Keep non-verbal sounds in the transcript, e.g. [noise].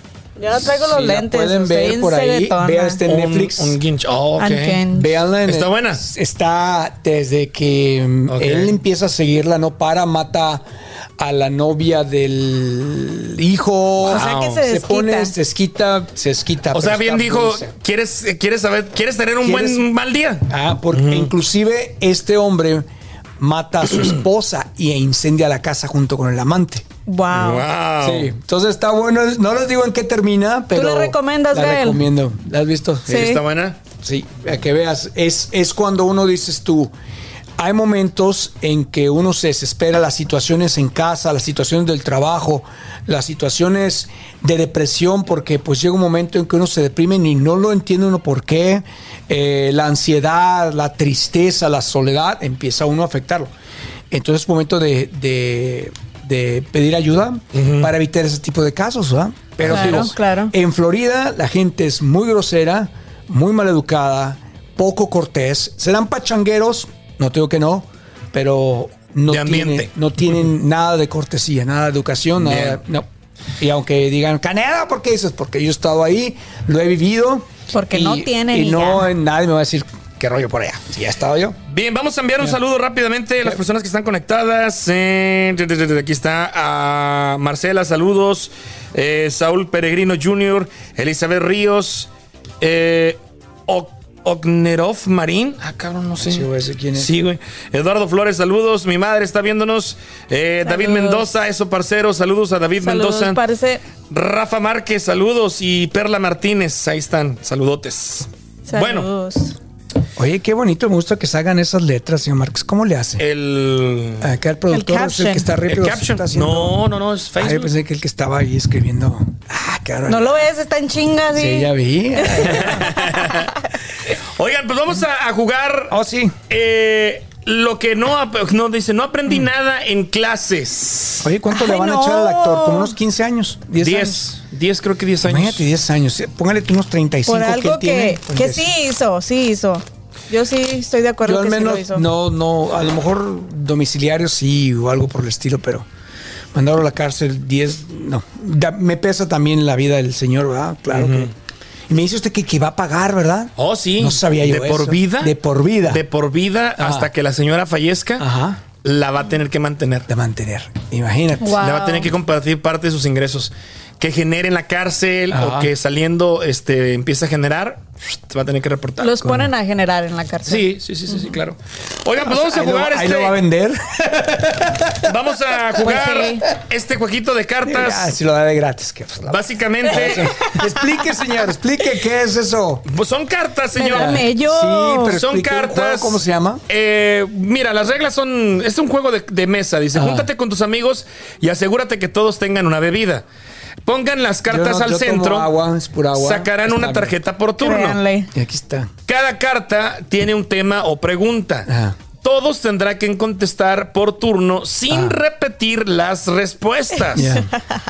Yo no traigo los Si la lentes. pueden estoy ver en por ahí. ceguetona. Vean este en Netflix. Engage. Oh, ok. Uncanny. Véanla en ¿Está buena? Está desde que mm, Ok. él empieza a seguirla, no para, mata a la novia del hijo. O sea que se desquita. pone, se esquita, se esquita. O pero sea, está bien dijo, buenísima. ¿quieres, eh, quieres saber, quieres tener un ¿Quieres? buen mal día? Ah, [clears throat] porque inclusive este hombre mata a su esposa y incendia la casa junto con el amante. Wow. Wow. Ah, Sí, entonces está bueno. No les digo en qué termina, pero. la recomiendas, la Gael? recomiendo. ¿La has visto? Sí. ¿Está buena? Sí, a que veas. Es, es cuando uno dices tú. Hay momentos en que uno se desespera, las situaciones en casa, las situaciones del trabajo, las situaciones de depresión, porque pues llega un momento en que uno se deprime y no lo entiende uno por qué, eh, la ansiedad, la tristeza, la soledad, empieza uno a afectarlo. Entonces es momento de, de- de pedir ayuda para evitar ese tipo de casos, ¿verdad? Pero Claro, digo, claro. en Florida la gente es muy grosera, muy maleducada, poco cortés. Serán pachangueros, no te digo que no, pero no, De ambiente. Tienen, no tienen nada de cortesía, nada de educación, nada- Bien. no. Y aunque digan, Caneda, ¿por qué dices? Porque yo he estado ahí, lo he vivido. Porque no tienen Y y no, ya. nadie me va a decir qué rollo por allá. Si ya he estado yo. Bien, vamos a enviar un saludo rápidamente a las personas que están conectadas. Eh, de- de- de- de- aquí está a Marcela, saludos. Eh, Saúl Peregrino Jr., Elizabeth Ríos, eh, O- Ognerov Marín. Ah, cabrón, no sé. Sí, güey, ese quién es. Sí, güey. Eduardo Flores, saludos. Mi madre está viéndonos. Eh, David Saludos. Mendoza, eso, parcero. Saludos a David Saludos, Mendoza. parce. Rafa Márquez, saludos. Y Perla Martínez, ahí están. Saludotes. Bueno, Saludos. Oye, qué bonito, me gusta que salgan esas letras, señor Márquez. ¿Cómo le hace? el... Eh, Acá el productor es el caption. que está arriba. El los caption. está haciendo- No, no, no, es Ah, yo Facebook. pensé que el que estaba ahí escribiendo. Ah, claro. no lo ves, está en chingas. Sí, [laughs] ya vi. Oigan, pues vamos a, a jugar Oh, sí. eh, lo que no, ap- no dice, no Mm. aprendí nada en clases. Oye, ¿cuánto Ay, le van a no. echar al actor? Como unos 15 años. 10. años. 10, 10 creo que 10 años. Imagínate, 10 años. Póngale tú unos 35 Por algo que, él tiene, que, pues, que es- sí hizo, sí hizo. Yo sí estoy de acuerdo Yo al que menos, sí lo hizo. no, no, a lo mejor domiciliario sí o algo por el estilo, pero mandarlo a la cárcel 10, no. Da- me pesa también la vida del señor, ¿verdad? Claro que. Y me dice usted que, que va a pagar, ¿verdad? Oh, sí. No sabía yo De por eso. vida. De por vida. De por vida Ajá. hasta que la señora fallezca. Ajá. La va a tener que mantener. De mantener. Imagínate. Guau. Le va a tener que compartir parte de sus ingresos. Que genere en la cárcel Ajá. o que saliendo este, empieza a generar, te va a tener que reportar. Los ponen a generar en la cárcel. Sí, sí, sí, sí, sí, claro. Oigan, pues vamos a Ahí lo- jugar ahí este. lo va a vender. Vamos a jugar Pues sí. este jueguito de Ah, cartas. si lo da de gratis. Que, pues, la- Básicamente, [laughs] explique, señor, explique qué es eso. pues son cartas, señor. Espérame. Mello. Sí, pero Son explique el juego, cartas. ¿Cómo se llama? Eh, mira, las reglas son. Es un juego de, de mesa. Dice: Ajá. júntate con tus amigos y asegúrate que todos tengan una bebida. Pongan las cartas Yo no- al yo tomo centro. agua, es pura agua. Sacarán Está una bien. tarjeta por turno. [laughs] Créanle. Y aquí está. Cada carta tiene un tema o pregunta. Ajá. Todos tendrán que contestar por turno sin Ah. repetir las respuestas. Ya. [laughs]